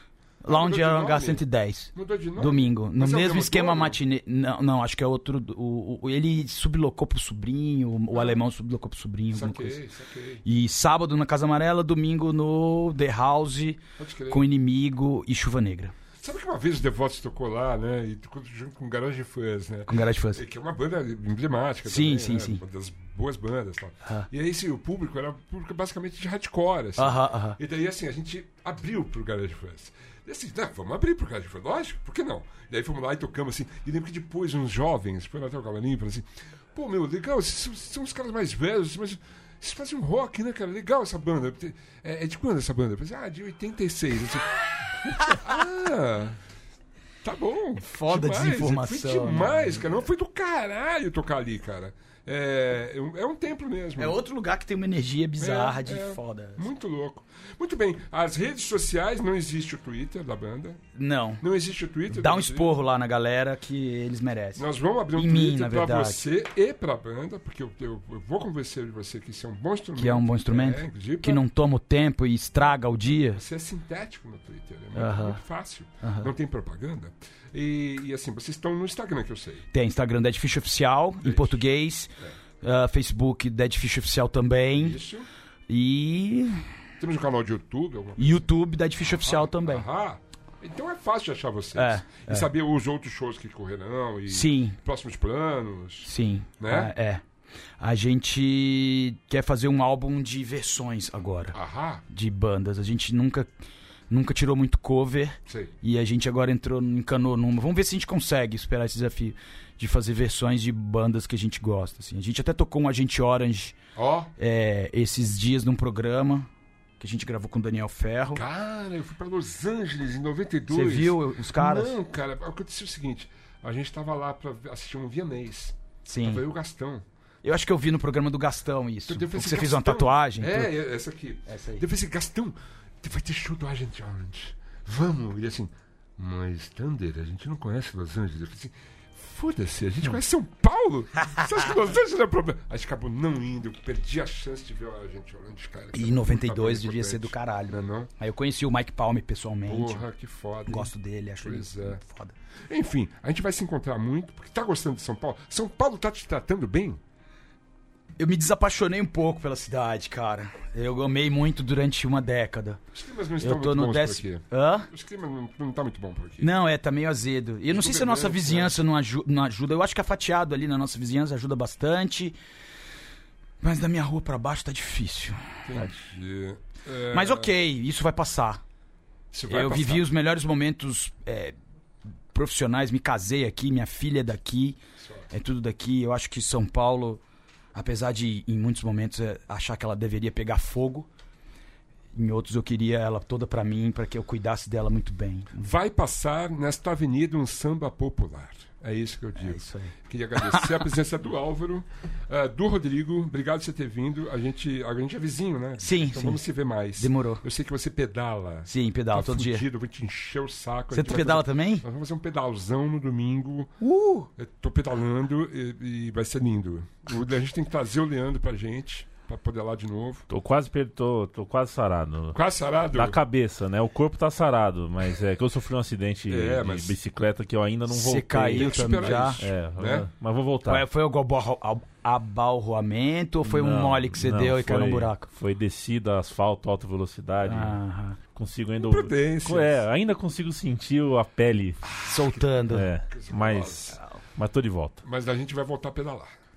lá mudou onde de é o nome? Hangar 110. Mudou de nome? Domingo, no Mas é o mesmo mesmo esquema dono? matinê. Não, não, acho que é outro. O, o- ele sublocou pro sobrinho, o, o alemão sublocou pro sobrinho, alguma coisa. Ah. assim. Saquei, saquei. E sábado na Casa Amarela, domingo no The House, Pode crer. com Inimigo e Chuva Negra. Sabe que uma vez o Devotos tocou lá, né? E tocou junto com o Garage Fãs, né? Com Garage Fãs. É, Que é uma banda emblemática Sim, também, sim, né? sim. Uma das boas bandas e tal. Ah. E aí, assim, o público era um público basicamente de hardcore, assim. Aham, aham. E daí, assim, a gente abriu pro Garage Fans. E assim, né, vamos abrir pro Garage Fans, lógico, por que não? E daí fomos lá e tocamos, assim. E lembro que depois uns jovens foram até o Cavalinho e falaram assim: pô, meu, legal, esses são, são os caras mais velhos, mas. Vocês fazem um rock, né, cara? Legal essa banda. É, é de quando essa banda? Eu falei, ah, de 86. Eu disse, Assim, ah, tá bom. É foda a demais, desinformação, né?" Foi demais, cara. Não, foi do caralho tocar ali, cara. É, é um- é um templo mesmo. É outro lugar que tem uma energia bizarra É, de é. foda. Muito louco. Muito bem, as redes sociais, não existe o Twitter da banda. Não. Não existe o Twitter. Dá da um Rodrigo. esporro lá na galera que eles merecem. Nós vamos abrir um Em mim, Twitter na pra verdade. você e pra banda, porque eu, eu- eu vou convencer de você que isso é um bom instrumento. que é um bom instrumento. É, inclusive, que não toma o tempo e estraga o dia. Você é sintético no Twitter, é muito, Aham. muito fácil. Não tem propaganda. E, e assim, vocês estão no Instagram, que eu sei. Tem Instagram Dead Fish Oficial, em português. Ah, Facebook Dead Fish Oficial também. É. Isso. E Temos um canal de YouTube, alguma coisa. YouTube Dead Fish Oficial também. Ahá. Então é fácil de achar vocês. É, e saber os outros shows que correrão e Sim, próximos planos. sim. Né? Ah, é. A gente quer fazer um álbum de versões agora, Ahá, de bandas. A gente nunca, nunca tirou muito cover. sei. E a gente agora entrou, encanou numa. Vamos ver se a gente consegue superar esse desafio de fazer versões de bandas que a gente gosta. Assim. A gente até tocou um Agente Orange Ó, é, esses dias num programa que a gente gravou com o Daniel Ferro. cara, eu fui pra Los Angeles em 92. Você viu os caras? Não, cara, aconteceu o seguinte: a gente tava lá pra assistir um vienês. Sim. Tava eu e o Gastão. Eu acho que eu vi no programa do Gastão isso. Eu falei Porque assim, você fez uma Gastão, tatuagem. tudo. É, é, essa aqui. Essa aí. Eu falei assim, Gastão, vai ter show do Agent Orange. Vamos. Ele assim, mas Thunder, a gente não conhece Los Angeles. Eu falei assim, foda-se, a gente conhece São Paulo. Você acha que Los Angeles é problema? Aí acabou não indo, eu perdi a chance de ver o Agent Orange, cara. E 92 devia ser do caralho. Tá Não é não? Aí eu conheci o Mike Palmer pessoalmente. Porra, que foda. hein? Gosto dele, acho Pois ele é. foda. Enfim, a gente vai se encontrar muito, porque tá gostando de São Paulo. São Paulo tá te tratando bem? Eu me desapaixonei um pouco pela cidade, cara. Eu amei muito durante uma década. Os climas não estão Eu tô muito no bons décimo. por aqui. Hã? Os climas não, não tá muito bom por aqui. Não, é, tá meio azedo. E eu não sei se a nossa Governança. vizinhança não, aju- não ajuda. Eu acho que a fatiado ali na nossa vizinhança ajuda bastante. Mas da minha rua pra baixo tá difícil. Entendi. É, Mas ok, isso vai passar. isso vai eu passar. vivi os melhores momentos é, profissionais, me casei aqui, minha filha é daqui, é tudo daqui. Eu acho que São Paulo, apesar de em muitos momentos é, achar que ela deveria pegar fogo, em outros eu queria ela toda pra mim, pra que eu cuidasse dela muito bem. Vai passar nesta avenida um samba popular. É isso que eu digo. isso aí. Queria agradecer a presença do Álvaro, eh, do Rodrigo. Obrigado por você ter vindo. A gente, a gente é vizinho, né? Sim, Então sim. vamos se ver mais. Demorou. Eu sei que você pedala. Sim, pedala Tá todo dia. fudido, eu vou te encher o saco. A Você gente vai pedala fazer- também? Nós vamos fazer um pedalzão no domingo. Uh! Eu tô pedalando e, e vai ser lindo. O- a gente tem que trazer o Leandro pra gente, pra poder ir lá de novo. Tô quase, per- tô, tô quase sarado. Quase sarado. Da cabeça, né? O corpo tá sarado, mas é que eu sofri um acidente É, de mas- bicicleta que eu ainda não Você voltei. caiu que também já. superar isso. É, Né? mas vou voltar. Ué, Foi o gobo- al- abalroamento ou foi um Não, mole que você não, deu e caiu no foi- buraco? Ah. Foi descida, asfalto, alta velocidade. Aham. Consigo ainda. Imprudências. É, ainda consigo sentir o- a pele. Ah. Soltando. É, mas. Mas tô de volta. Mas a gente vai voltar a pedalar.